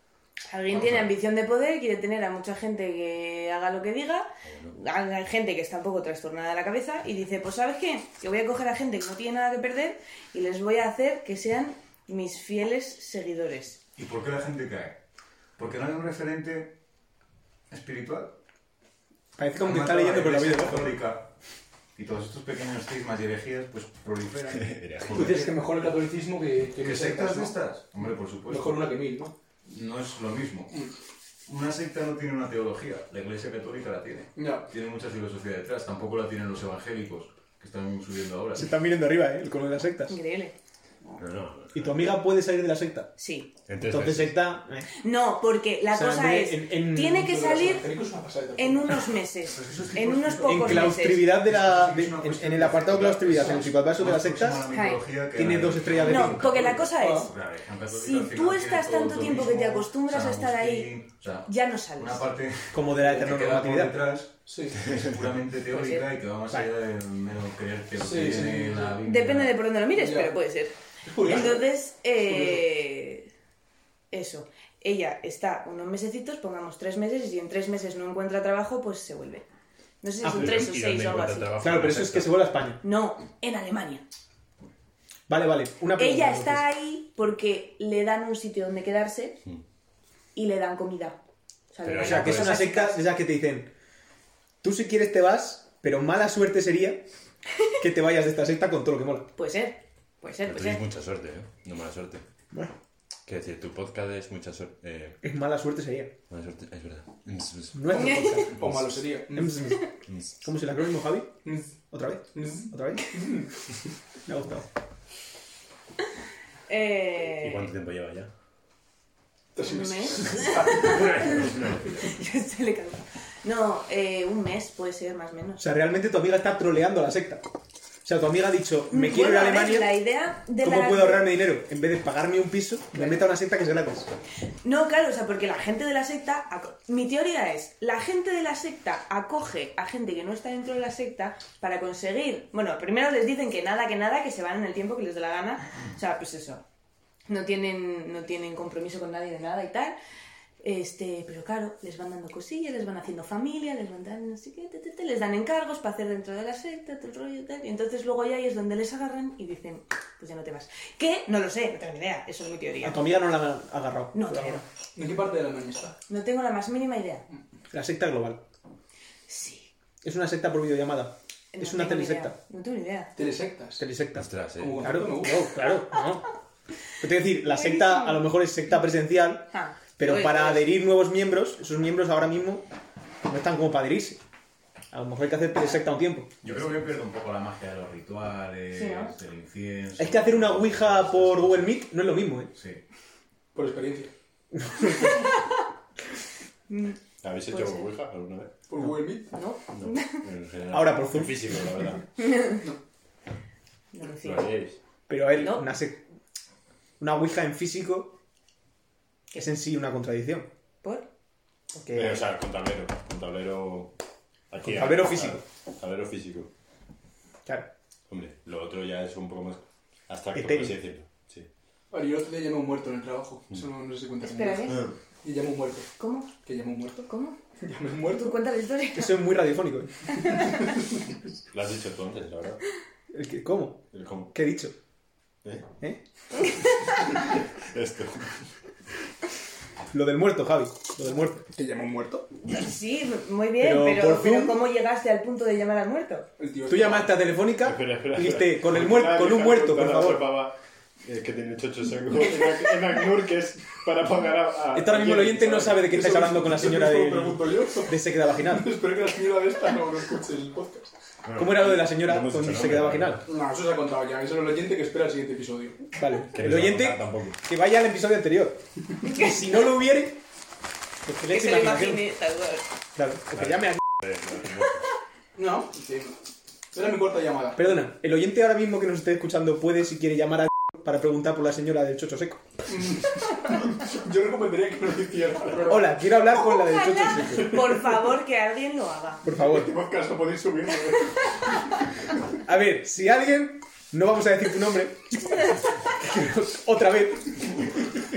alguien Vamos tiene a ver. ambición de poder, quiere tener a mucha gente que haga lo que diga, Ah, a gente que está un poco trastornada de la cabeza y dice, pues ¿sabes qué? Que voy a coger a gente que no tiene nada que perder y les voy a hacer que sean mis fieles seguidores. ¿Y por qué la gente cae? Porque no hay un referente espiritual. Parece como que Han está matado a leyendo por la vida. Iglesia católica y todos estos pequeños cismas y herejías pues proliferan. Era Tú dices que mejor el catolicismo que... que ¿Qué mis sectas de ¿no? estas? Hombre, por supuesto. Mejor una que mil, ¿no? No es lo mismo. Una secta no tiene una teología, la Iglesia Católica la tiene. Ya. Tiene mucha filosofía detrás, tampoco la tienen los evangélicos, que están subiendo ahora. Se están mirando arriba, ¿eh? El color de las sectas. Increíble. No, no. ¿Y tu amiga puede salir de la secta? Sí. Entonces, pues, Entonces secta... eh. No, porque la O sea, cosa en- es, en- en- tiene que Lo de los salir evangélicos es una pasada tampoco. en unos meses, en unos En pocos meses. claustrividad de la... Es de- una en, cuestión en el apartado de- claustrividad, en el es psicoadverso de más las próxima a sectas, la sectas, mitología que tiene a la dos estrellas de Ah. religión No, porque la cosa católica. es, La religión católica si al tú final tiene estás todo tanto tiempo que te autonomismo, acostumbras a San estar ahí, Agustín, o sea, ya no sales. Una parte como de la que te queda por heteronormatividad. detrás Sí. es puramente teórica y que va más allá de mero creer que lo Sí, tiene sí, la sí. Biblia. Depende de por dónde lo mires, Ya. pero puede ser. Es curioso. Entonces, eh, eso. Ella está unos mesecitos, pongamos tres meses, y si en tres meses no encuentra trabajo, pues se vuelve. No sé si Ah, son pero tres o ¿y dónde seis o algo encuentra así. trabajo pues, Claro, en pero la eso es secta? que se vuelve a España. No, en Alemania. Vale, vale. Una pregunta, Ella está Ah, entonces. ahí porque le dan un sitio donde quedarse y le dan comida. O sea, le Hmm. Pero, dan O sea, que es cosas una secta de esas que te dicen, tú si quieres te vas, pero mala suerte sería que te vayas de esta secta con todo lo que mola. básicas. Puede ser, puede ser, Pero puede tenéis ser. mucha suerte, ¿eh? No mala suerte. Bueno, Quiero decir, tu podcast es mucha suerte. Eh, es mala suerte sería. mala suerte, es verdad. Nuestro podcast. O malo sería. ¿Cómo se la acrónimo, Javi? ¿Otra vez? ¿Otra vez? Me ha gustado. Eh, ¿Y cuánto Ah, tiempo lleva ya? Tres ¿Un meses. mes? Se le cansa. No, eh, un mes puede ser, más o menos. O sea, realmente tu amiga está troleando a la secta. O sea, tu amiga ha dicho, me quiero ir a Bueno, ver, La Alemania, idea de ¿cómo la- puedo ahorrarme dinero? En vez de pagarme un piso, me meto a una secta que sea gratis. No, claro, o sea, porque la gente de la secta. aco- Mi teoría es: la gente de la secta acoge a gente que no está dentro de la secta para conseguir. Bueno, primero les dicen que nada, que nada, que se van en el tiempo que les dé la gana. O sea, pues eso. No tienen, no tienen compromiso con nadie de nada y tal. Este, pero claro, les van dando cosillas, les van haciendo familia, les van dando no sé qué, te, te, te, les dan encargos para hacer dentro de la secta, todo el rollo y tal. Y entonces luego ya ahí es donde les agarran y dicen, pues ya no te vas. Que no lo sé, no tengo ni idea, eso es mi teoría. A tu amiga no la han agarrado. No creo. ¿En qué parte de la mañana está? No tengo la más mínima idea. La secta global. Sí. Es una secta por videollamada. no Es una tengo ni telesecta. idea. No tengo ni idea. Telesectas. Telesecta. Ostras, eh. Como- Claro, Me no, gusta. claro, no. Pero Es decir, la secta a lo mejor es secta presencial, Ah, pero pues, para pues. adherir nuevos miembros, esos miembros ahora mismo no están como para adherirse. A lo mejor hay que hacer telesecta un tiempo. Yo creo que pierde un poco la magia de los rituales, Sí, ¿no? del incienso. Es que hacer una Ouija por Google Meet no es lo mismo, ¿eh? Sí. Por experiencia. ¿Habéis hecho burbuja alguna vez? Por Google Meet. No, No. en general. Ahora por Zoom. Físico, la verdad. no lo sé. ¿Lo haríais? Pero a ver, No. una, sec- una Ouija en físico es en sí una contradicción. ¿Por? Porque- Eh, o sea, con tablero. Con tablero. Aquí, Con tablero ah, físico. Tablero físico. claro, Hombre, lo otro ya es un poco más abstracto, por Etéreo. así decirlo. Sí. Vale, yo el otro día llamé a un muerto en el trabajo. Mm. Eso no, no se cuenta como Espera, ¿eh? muerto. Ah. ¿qué? Y llamé a un muerto. ¿Cómo? ¿Que llamé a un muerto? ¿Cómo? Llamé a un muerto. ¿Tú cuentas la historia? eso es muy radiofónico. ¿eh? Lo has dicho tú antes, la verdad. El que- ¿Cómo? El cómo. ¿Qué he dicho? ¿Eh? ¿Eh? Esto. Lo del muerto, Javi. Lo del muerto. ¿Que llamé a un muerto? Sí, muy bien, Pero pero, por pero Zoom- ¿cómo llegaste al punto de llamar al muerto? El tío este- Tú llamaste a Telefónica Espera, espera, y dijiste, espera. con, el muer- con un muerto, por Con la favor. sopaba, eh, que tiene chocho seco. En Ac- en Acnur, que es para pagar a. a- Este ahora mismo el oyente no sabe de qué estáis hablando con la señora Eso de, mismo pregunto yo. de sequedad vaginal. Espero que la señora esta no, no escuche el podcast. ¿Cómo era lo de la No señora hemos con dicho sequedad nombre, vaginal? No, eso se ha contado ya. Eso es el oyente que espera el siguiente episodio. Vale, Que el no se va a oyente contar tampoco. que vaya al episodio anterior. Y si no lo hubiere, Pues que le Que eche se lo imaginación. imagine, tal cual. Claro, o que llame a... No, sí. Era mi cuarta llamada. Perdona, el oyente ahora mismo que nos esté escuchando puede, si quiere, llamar a... para preguntar por la señora del chocho seco. Yo recomendaría que no lo hiciera. pero- Hola, quiero hablar con la del chocho Ojalá, seco. por favor, que alguien lo haga. Por favor. Este podcast lo podéis subir. ¿no? A ver, si alguien... No vamos a decir tu nombre. Otra vez.